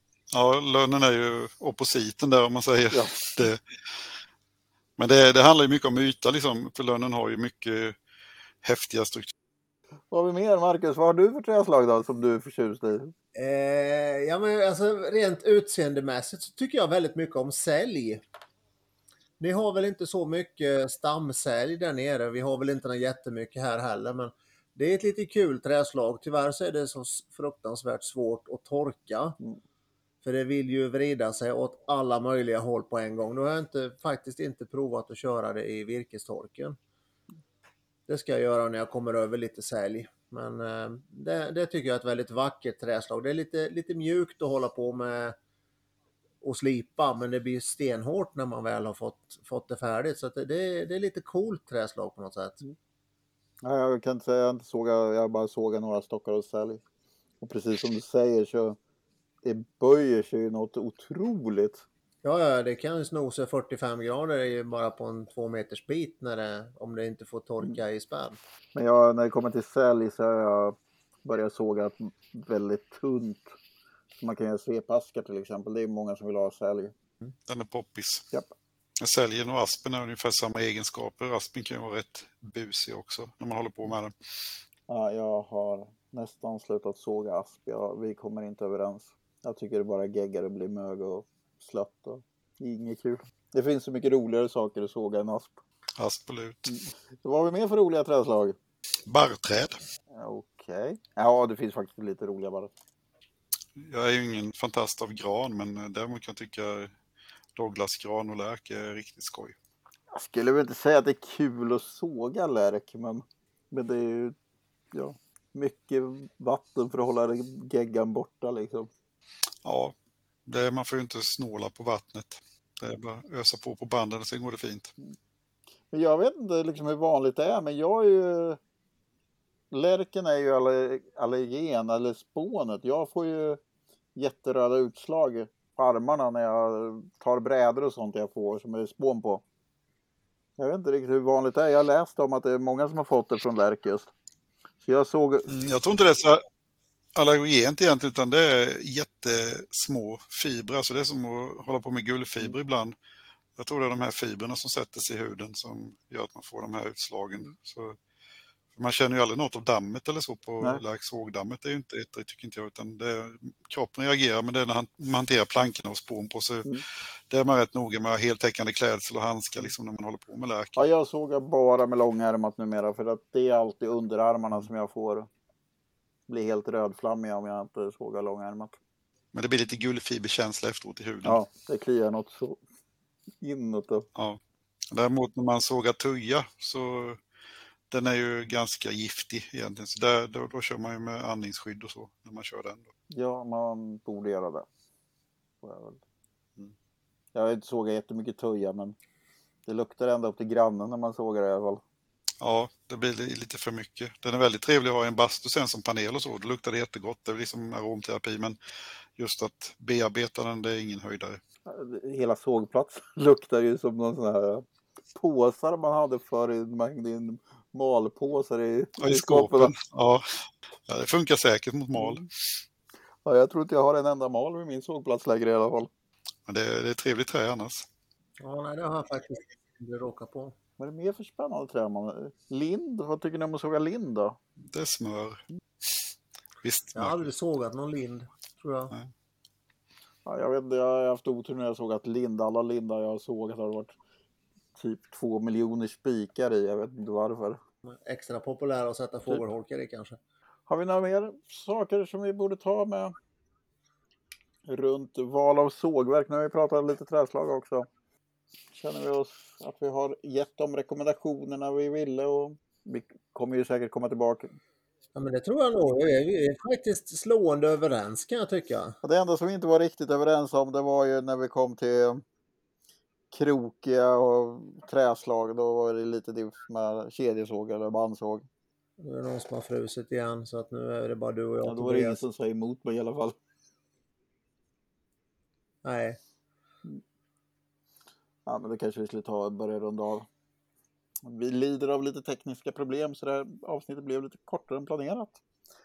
Ja, lönen är ju oppositen där om man säger. Ja. Det, men det, det handlar ju mycket om yta liksom, för lönen har ju mycket häftiga strukturer. Vad har vi mer, Marcus? Vad har du för träslag då som du är förtjust i? Eh, ja, men alltså rent utseendemässigt så tycker jag väldigt mycket om sälj. Ni har väl inte så mycket stamsälj där nere. Vi har väl inte något jättemycket här heller, men det är ett lite kul träslag. Tyvärr så är det så fruktansvärt svårt att torka. Mm. För det vill ju vrida sig åt alla möjliga håll på en gång. Nu har jag inte, faktiskt inte provat att köra det i virkestorken. Det ska jag göra när jag kommer över lite sälj. Men eh, det, det tycker jag är ett väldigt vackert träslag. Det är lite, lite mjukt att hålla på med och slipa, men det blir stenhårt när man väl har fått, fått det färdigt. Så att det, det, är- det är lite coolt träslag på något sätt. Mm. Ja, jag kan inte säga, jag inte såg, jag bara såg några stockar och sälj. Och precis som du säger så det böjer sig ju något otroligt. Ja, ja, det kan sno sig 45 grader i- bara på en två meters bit när det, om det inte får torka i spänn. Men jag, när det kommer till sälj så har jag börjat såga väldigt tunt. Så man kan göra svepaskar till exempel. Det är många som vill ha sälj. Den är poppis. Japp. Säljen och aspen har ungefär samma egenskaper. Aspen kan ju vara rätt busig också när man håller på med den. Ja, jag har nästan slutat såga asp. Jag, vi kommer inte överens. Jag tycker det bara geggar och blir mög och slött. Och inget kul. Det finns så mycket roligare saker att såga än asp. Aspolut. Så vad har vi mer för roliga trädslag? Barrträd. Okej. Ja, det finns faktiskt lite roliga bara. Jag är ju ingen fantast av gran, men eh, däremot kan jag tycka Douglasgran och lärk är riktigt skoj. Jag skulle väl inte säga att det är kul att såga lärk, men, men det är ju ja, mycket vatten för att hålla geggan borta liksom. Ja, det, man får ju inte snåla på vattnet. Det är bara att ösa på på banden och sen går det fint. Men jag vet inte liksom hur vanligt det är, men jag är ju... Lärken är ju aller- allergen, eller spånet. Jag får ju jätteröda utslag på armarna när jag tar brädor och sånt jag får som är spån på. Jag vet inte riktigt hur vanligt det är. Jag har läst om att det är många som har fått det från lärk just. Så jag såg... Mm, Jag tror inte det är så allergent egentligen, utan det är jättesmå fibrer. Så det är som att hålla på med guldfiber ibland. Jag tror det är de här fibrerna som sätter sig i huden som gör att man får de här utslagen. Så, för man känner ju aldrig något av dammet eller så på Nej. lärk sågdammet. Det är ju inte ett, tycker inte jag, utan det är, kroppen reagerar, men det är när man hanterar plankorna och spån på sig. Mm. Det är man rätt noga med, heltäckande klädsel och handskar liksom när man håller på med lärk. Ja, jag sågar bara med långärmat numera för att det är alltid underarmarna som jag får bli helt rödflammiga om jag inte sågar långärmat. Men det blir lite guldfiberkänsla efteråt i huden. Ja, det kliar något så inåt. då. Ja. Däremot när man sågar tuja så den är ju ganska giftig egentligen. Så där, då, då kör man ju med andningsskydd och så när man kör den. Då. Ja, man borde göra det. Jag. Mm. Jag har inte sågat jättemycket tuja men det luktar ända upp till grannen när man sågar det i alla fall. Ja, det blir li- lite för mycket. Den är väldigt trevlig att ha i en bastu sen som panel och så. Då luktar det jättegott. Det är liksom aromterapi men just att bearbeta den det är ingen höjdare. Hela sågplatsen luktar ju som någon sån här påsar man hade förr man hängde in malpåsar i, Ja, I skåpen. Ja. ja, det funkar säkert mot mal. Ja, jag tror inte jag har en enda mal vid min sågplats längre i alla fall. Men det, är- det är trevligt trä annars. Ja, nej, det har jag faktiskt inte råkat på. Vad är det mer för spännande träd man... Lind, vad tycker ni om att såga lind då? Det är smör. Visst, Jag har smör. aldrig sågat någon lind, tror jag. Ja, jag vet inte, jag har haft otur när jag sågat lind. Alla lindar jag har sågat har det varit typ två miljoner spikar i. Jag vet inte varför. Extra populära att sätta fågelholkar i kanske. Har vi några mer saker som vi borde ta med? Runt val av sågverk. Nu har vi pratat lite trädslag också. Känner vi oss att vi har gett de rekommendationerna vi ville och vi kommer ju säkert komma tillbaka. Ja, men det tror jag nog. Vi är, vi är faktiskt slående överens kan jag tycka. Och det enda som vi inte var riktigt överens om det var ju när vi kom till krokiga och träslag. Då var det lite diff med kedjesåg eller bandsåg. Nu är det någon som har frusit igen så att nu är det bara du och jag. Ja, då var det ingen som sa emot mig i alla fall. Nej, Ja, men då kanske vi skulle ta och börja runda av. Vi lider av lite tekniska problem så det här avsnittet blev lite kortare än planerat.